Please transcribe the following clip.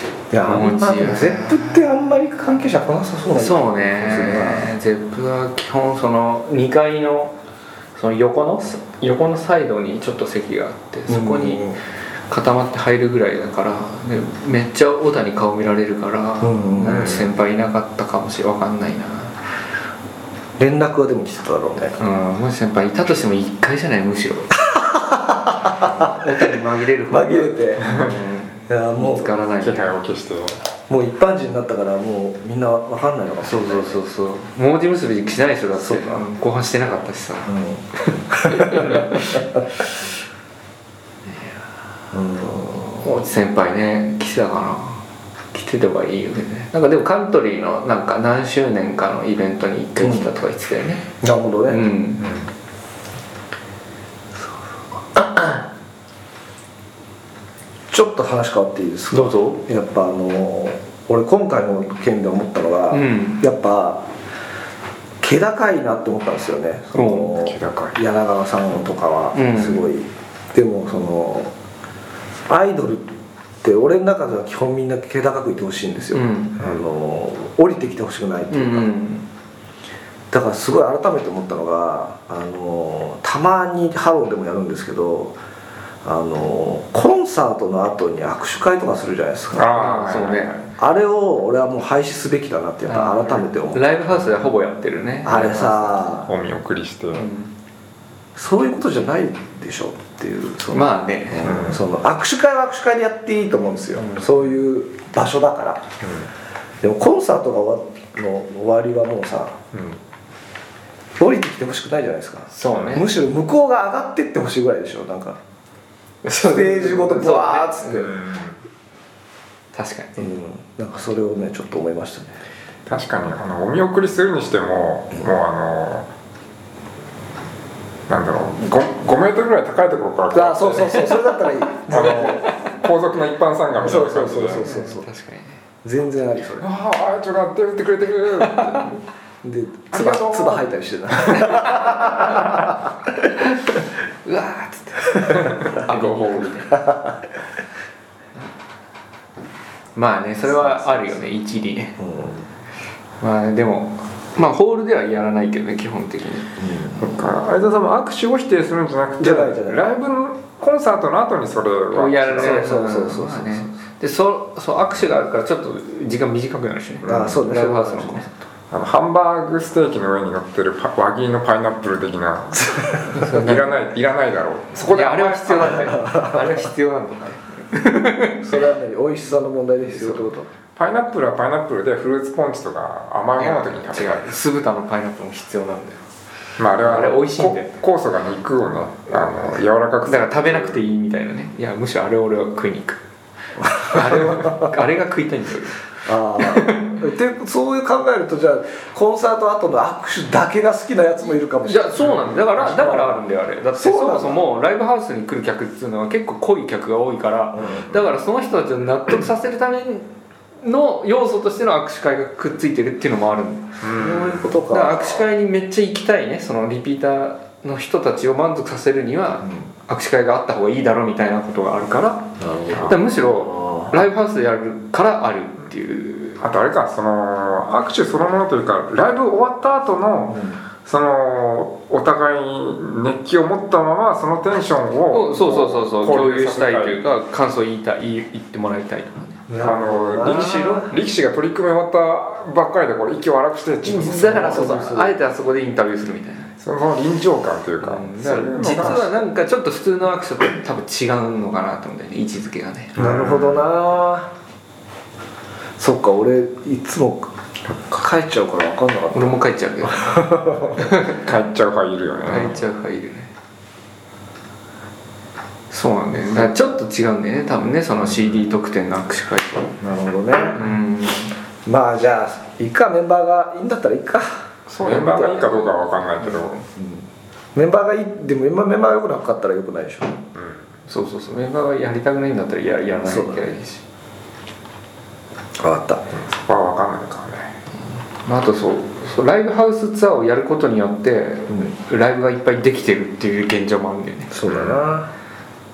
いやあんまももちはゼップってあんまり関係者来なさそうだそうねゼップは基本その2階のその横の横のサイドにちょっと席があってそこに固まって入るぐらいだからでめっちゃ小田に顔見られるから、うんうんうんなんか先輩いなかったかもしれわかんないな連絡はでも来てただろうねうんもし先輩いたとしても1階じゃないむし ろ小田に紛れる方が紛れていやうんも見つからない気配を消してうもう一般人になったからもうみんなわかんないのかもしそれうないそうそうそう文字結びしないでしょだってそうか後半してなかったしさうん、うん大内先輩ね来てたかな来てればいいよねなんかでもカントリーのなんか何周年かのイベントに1回来たとか言ってたよねなるほどうん、ね、ちょっと話変わっていいですかどうぞやっぱあの俺今回の件で思ったのが、うんやっぱ気高いなって思ったんですよねその気高柳川さんとかうんはすごい、でもそのアイドルって俺の中では基本みんな気高くいてほしいんですよ、うんあの降りてきてほしくないってういうんうんだからすごい改めて思ったのがあのたまにハローでもやるんですけどあのコンサートの後に握手会とかするじゃないですかあああーそうねあれを俺はもう廃止すべきだなってやっぱ改めて思うライブハウスではほぼやってるねあれさお見送りして、うんそういうことじゃないでしょっていうその,、まあねうんその握手会は握手会でやっていいと思うんですよ、そういう場所だからでもコンサートが終わの終わりはもうさうんうん降りてきてほしくないじゃないですかそうねむしろ向こうが上がってってほしいぐらいでしょなんかステージごとブワーっつって、うん確かにうん、なんかそれをねちょっと思いましたね確かにあのお見送りするにしてももうあのなんだろう 5, 5メートルぐらい高いところからこあそうそうそう それだったらいいあの 皇族の一般参賀みたいな感じでそうそ確かうにね全然ありそれあああいつが手振ってくれてるってであつりばがとうつば吐いたりしてうた わーっつ ってあご褒美まあねそれはあるよね一理ねうまあでもまあホールではやらないけどね基本的にそっか相田さんも握手を否定するんじゃなくてじゃないじゃないライブのコンサートの後にそれはやるねそうそうそうそうまあねでそそう握手があるからちょっと時間短くなるしねんあそうねライブハウスのコンサーあのハンバーグステーキの上に乗ってるパ和牛のパイナップル的ないらないいらないだろうそトこいでやあれは甘い必要なんだよあれは必要なんだよんそれはね美味しさの問題で必要ってことパイナップルはパイナップルでフルーツポンチとか甘いものの時に食べる違う酢豚のパイナップルも必要なんだよまああれはあれ美味しいんだよこ酵素が肉をねあの柔らかくだすかるら食べなくていいみたいなねいやむしろあれを俺は食いに行くあれはあれが食いたいんだよああでそういう考えるとじゃあコンサート後の握手だけが好きなやつもいるかもしじれなゃいあそうなんだだからだからあるんだよあれだってそそうなんもだそもライブハウスに来る客っていうのは結構濃い客が多いから、うんだからその人たちを納得させるための要素としての握手会がくっついてるっていうのもあるんだうそうんいうことだかから握手会にめっちゃ行きたいねそのリピーターの人たちを満足させるには握手会があった方がいいだろうみたいなことがあるからなるだほからむしろどライブハウスでやるからあるっていうあとあれかその握手そのものというかライブ終わった後の、そのお互いに熱気を持ったままそのテンションそをうそうそうそう共有したいというかか感想言いたい言い言ってもらいたいとかねあなるほどのな力士の力士が取り組み終わったばっかりでこれ息を荒くしてだからそうそうそうあえてあそこでインタビューするみたいなその臨場感というか、だそうかいうのらが実はなんかちょっと普通の握手と多分違うのかなと思うんだよね位置づけがねなるほどなそっか俺いつも帰っちゃうから分かんなかった俺も帰っちゃ うけど帰っちゃう派いるよね、帰っちゃうからいるねそうなんだよねだからちょっと違うんだよね多分ねその CD 特典の握手会となるほどねうんまあじゃあいいかメンバーがいいんだったらいいかメンバーがいいかどうかは分かんないけど、メンバーがいいでも今メンバーが良くなかったら良くないでしょそうそうそうメンバーがやりたくないんだったらややらなきゃいけないし、分かったそこは分かんないからねまあ、あとそうそうライブハウスツアーをやることによって、ライブがいっぱいできてるっていう現状もあるんだよねそうだな